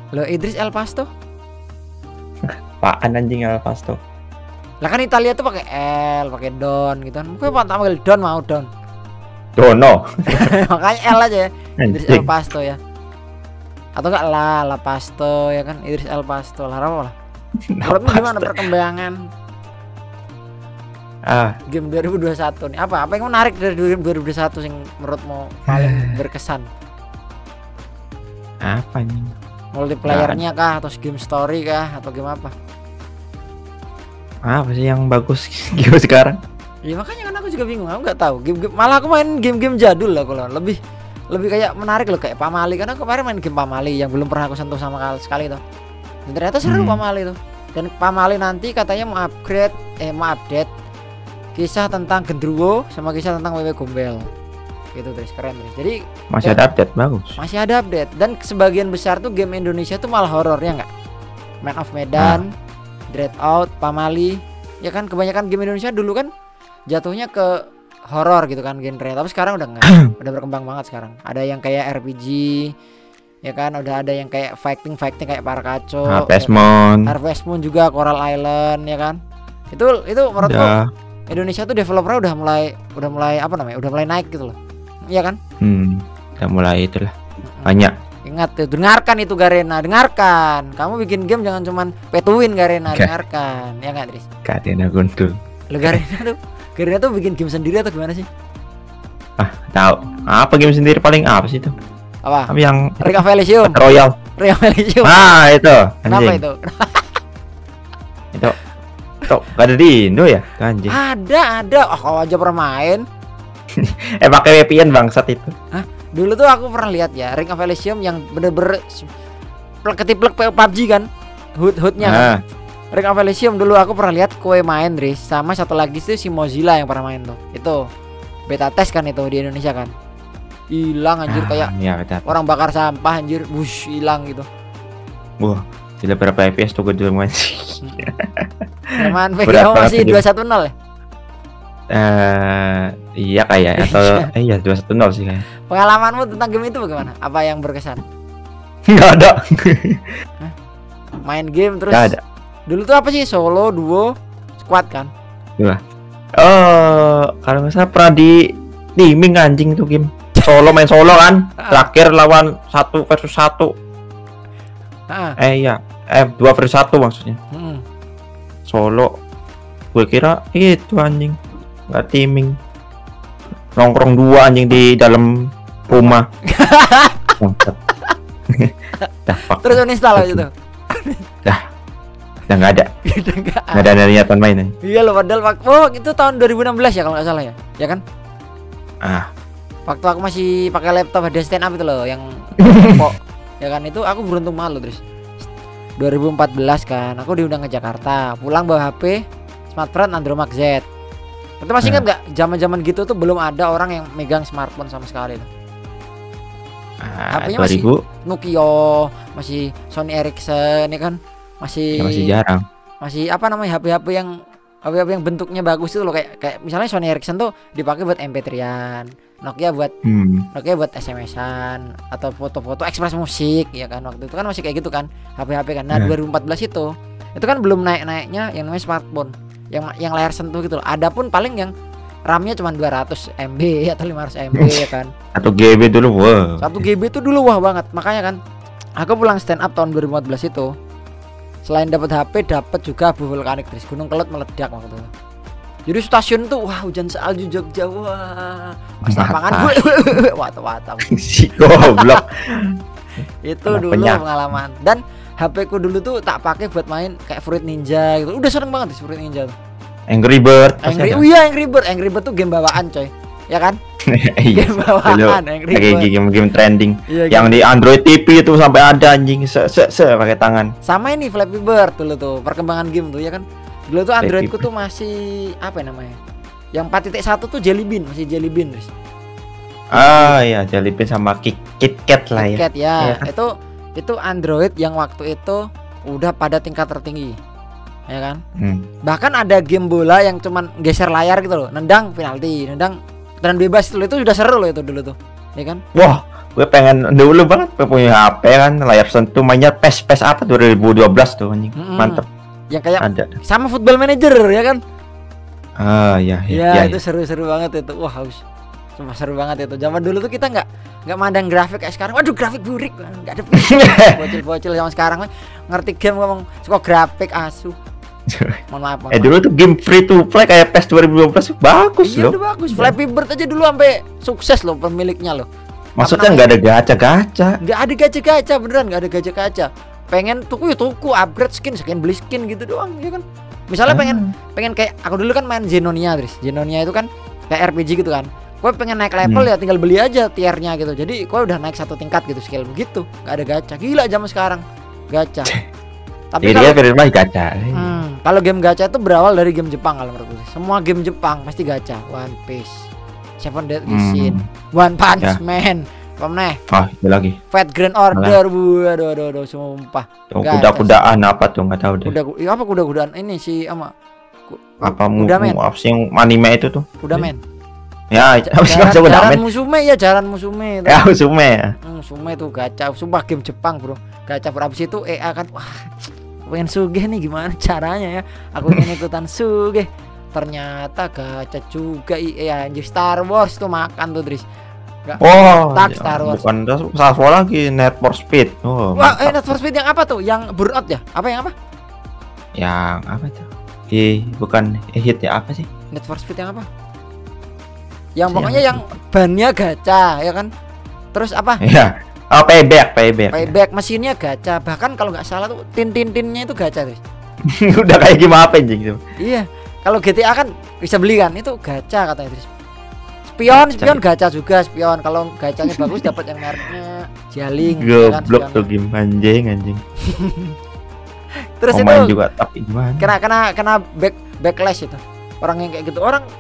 Lo Idris El Pasto. Apaan anjing El Pasto? Lah kan Italia tuh pakai L, pakai Don gitu kan. Gue mau panggil Don mau Don. Dono. Makanya L aja ya. Idris El. Pasto ya. Atau enggak La, La Pasto ya kan Idris El Pasto lah apa lah. Menurutmu gimana perkembangan Ah, game 2021 nih? Apa? Apa yang menarik dari game 2021 yang menurutmu paling berkesan? Apa anjing? Multiplayernya kah atau game story kah atau game apa? Apa sih yang bagus game sekarang? Ya makanya kan aku juga bingung, aku nggak tahu. Game, game malah aku main game-game jadul lah kalau lebih lebih kayak menarik loh kayak Pamali karena aku kemarin main game Pamali yang belum pernah aku sentuh sama kali sekali tuh. Dan ternyata seru Hmm. Pamali tuh. Dan Pamali nanti katanya mau upgrade eh mau update kisah tentang Gendruwo sama kisah tentang Wewe Gombel. Gitu terus keren terus. Jadi Masih Ya. ada update bagus. masih ada update dan sebagian besar tuh game Indonesia tuh malah horornya nggak Man of Medan, Dread Out, Pamali ya kan kebanyakan game Indonesia dulu kan jatuhnya ke horor gitu kan genre tapi sekarang udah enggak udah berkembang banget sekarang ada yang kayak RPG ya kan udah ada yang kayak fighting fighting kayak Parakaco ya Harvest kan? Moon. Harvest Moon juga Coral Island ya kan itu itu menurutku. Indonesia tuh developernya udah mulai udah mulai apa namanya udah mulai naik gitu loh iya kan Hmm. Udah mulai itulah. Banyak. Ingat tuh, dengarkan itu Garena, dengarkan. Kamu bikin game jangan cuman petuin Garena, Oke. dengarkan. Ya nggak, Tris? Kadena guntul. Lo Garena tuh, Garena tuh bikin game sendiri atau gimana sih? Tahu. Apa game sendiri paling apa sih itu? Apa? Apa yang Ring of Elysium, Battle Royale? Ring of Elysium. Ah, itu. Kenapa Anjing. itu? Itu. Tuh, gak ada di Indo ya? Anjing. Ada, ada. Oh, kau aja pernah main. Eh pakai VPN bangsat itu. Dulu tuh aku pernah lihat ya, Ring of Elysium yang bener-bener plek ketiplek PUBG kan. Hood-hoodnya kan. Ah, Ring of Elysium dulu aku pernah lihat kue main, Tris. Sama satu lagi tuh si Mozilla yang pernah main tuh. Itu beta test kan itu di Indonesia kan. Hilang anjir ah, kayak betul. orang bakar sampah anjir wush hilang gitu Wah, gila berapa FPS tuh gue dulu main. Zaman Berat VGA masih itu. 210 ya Eh, iya kayak atau eh, iya 210 sih kayaknya. Pengalamanmu tentang game itu bagaimana? Apa yang berkesan? Enggak ada. Main game terus Enggak ada. Dulu tuh apa sih? Solo, duo, squad kan? Oh, kalau nggak salah pernah di timing anjing tuh game. Solo main solo kan. Terakhir lawan satu versus satu. Heeh. Eh iya, eh dua versus satu maksudnya. Mm-mm. Solo. Gue kira itu anjing. Nggak timing. Nongkrong dua anjing di dalam rumah. Dah, fuck. Terus uninstall aja tuh. Udah nggak ada. Udah nggak ada niatan main anjing. Iya loh padahal waktu oh itu tahun 2016 ya kalau nggak salah ya. Ya kan? Ah, Waktu aku masih pakai laptop ada stand up itu loh yang kok ya kan itu aku beruntung malu terus 2014 kan aku diundang ke Jakarta pulang bawa HP smartphone Andromax Z itu masih ingat nggak zaman zaman gitu tuh belum ada orang yang megang smartphone sama sekali tuh. ah HP-nya masih- 2000 Nokia masih Sony Ericsson ya kan masih ya masih jarang. masih apa namanya HP-HP yang HP-HP yang bentuknya bagus itu loh kayak kayak misalnya Sony Ericsson tuh dipakai buat MP3-an Nokia buat Hmm. Nokia buat SMS-an atau foto-foto ekspres musik ya kan waktu itu kan masih kayak gitu kan HP-HP kan nah Ya. 2014 itu itu kan belum naik-naiknya yang namanya smartphone yang yang layar sentuh gitu loh. Ada pun paling yang RAM-nya cuma 200 MB atau 500 MB ya kan. Atau GB dulu, wah. 1 GB itu dulu wah banget. Makanya kan aku pulang stand up tahun 2014 itu selain dapat HP dapat juga abu vulkanik. Terus gunung kelut meledak waktu itu. Jadi stasiun tuh wah hujan salju Jogja wah. Pas lapangan wata wata si goblok. itu dulu penyak. pengalaman. Dan HP ku dulu tuh tak pakai buat main kayak Fruit Ninja gitu udah seneng banget sih Fruit Ninja tuh Angry Bird. Angry oh iya Angry Bird Angry Bird tuh game bawaan coy ya kan Iya. game bawaan Angry Kayak Bird game-game trending. Iya, Yang di Android TV itu sampai ada anjing se se se pakai tangan. sama ini Flappy Bird dulu tuh perkembangan game tuh ya kan dulu tuh Flappy Androidku tuh masih apa ya namanya yang 4.1 tuh Jelly Bean masih Jelly Bean guys Ah iya, Jellybean sama Kit, Kit Kat lah ya. Cat ya Iya. itu itu Android yang waktu itu udah pada tingkat tertinggi ya kan? Hmm. bahkan ada game bola yang cuman geser layar gitu loh nendang penalti nendang dan bebas itu itu sudah seru loh itu dulu tuh ya kan? Wah, gue pengen dulu banget gue punya HP kan layar sentuh mainnya PES PES apa 2012 tuh anjing. Mm-mm. mantep. Yang kayak ada. sama football manager ya kan? Ah ya ya, ya, ya, itu seru-seru banget itu. Wah haus. Sumpah seru banget itu. Zaman dulu tuh kita nggak nggak mandang grafik kayak sekarang. Waduh grafik burik. Nggak ada bocil-bocil zaman sekarang. Mah ngerti game ngomong suka grafik asu. Mohon maaf mohon eh dulu tuh game free to play kayak PES 2012 bagus iya loh. udah bagus. Flappy Bird aja dulu sampai sukses loh pemiliknya loh. Maksudnya nggak ada gacha-gacha? Nggak ada gacha-gacha beneran nggak ada gacha-gacha. Pengen tuku ya tuku upgrade skin skin beli skin gitu doang ya kan? Misalnya pengen Ah. pengen kayak aku dulu kan main Zenonia terus Zenonia itu kan kayak RPG gitu kan gue pengen naik level Hmm. ya tinggal beli aja tiernya gitu. Jadi gue udah naik satu tingkat gitu skill begitu. Nggak ada gacha. Gila zaman sekarang gacha. Tapi jadi kalau firman gacha. Hmm, kalau game gacha itu berawal dari game Jepang kalau menurut gue semua game Jepang pasti gacha. One Piece Seven Deadly Sin hmm. One Punch Ya. Man. Apa meneh ah itu lagi. Fat Grand Order bu aduh aduh aduh sumpah. Tuh, Gacha. kuda-kudaan apa tuh? Nggak tahu deh. Kuda ya apa kuda-kudaan ini sih ama ku- apa kuda men mu- apa sih yang anime itu tuh? Kuda men ya apa sih jaran, jaran musume ya jaran musume itu. ya Usume ya. Musume tuh gacha sumpah game Jepang bro. Gacha bro abis itu EA kan wah pengen sugih nih gimana caranya ya? Aku ingin ikutan sugih. Ternyata gacha juga EA anjir. Star Wars tuh makan tuh Dris. Oh Tak ya, Star Wars. bukan Star Wars lagi Net for Speed. Oh wah eh mantap. Need for Speed yang apa tuh? Yang burnout ya? Apa yang apa? Yang apa tuh? Eh bukan eh, hit ya apa sih? Need for Speed yang apa yang Siapa pokoknya tuh? yang bannya gacha ya kan? Terus apa? Ya oh payback payback. Payback mesinnya gacha. Bahkan kalau nggak salah tuh tin tin tinnya itu gacha Dris udah kayak gimana apa anjing itu? Iya, kalau GTA kan bisa beli kan, itu gacha katanya Idris. Spion, Gacha, spion ya? gacha juga, spion. Kalau gacanya bagus dapat yang mereknya Jaling, ya kan, goblok tuh game anjing anjing. Terus mau main itu juga tapi gimana? kena kena kena back backlash itu. Orang yang kayak gitu, orang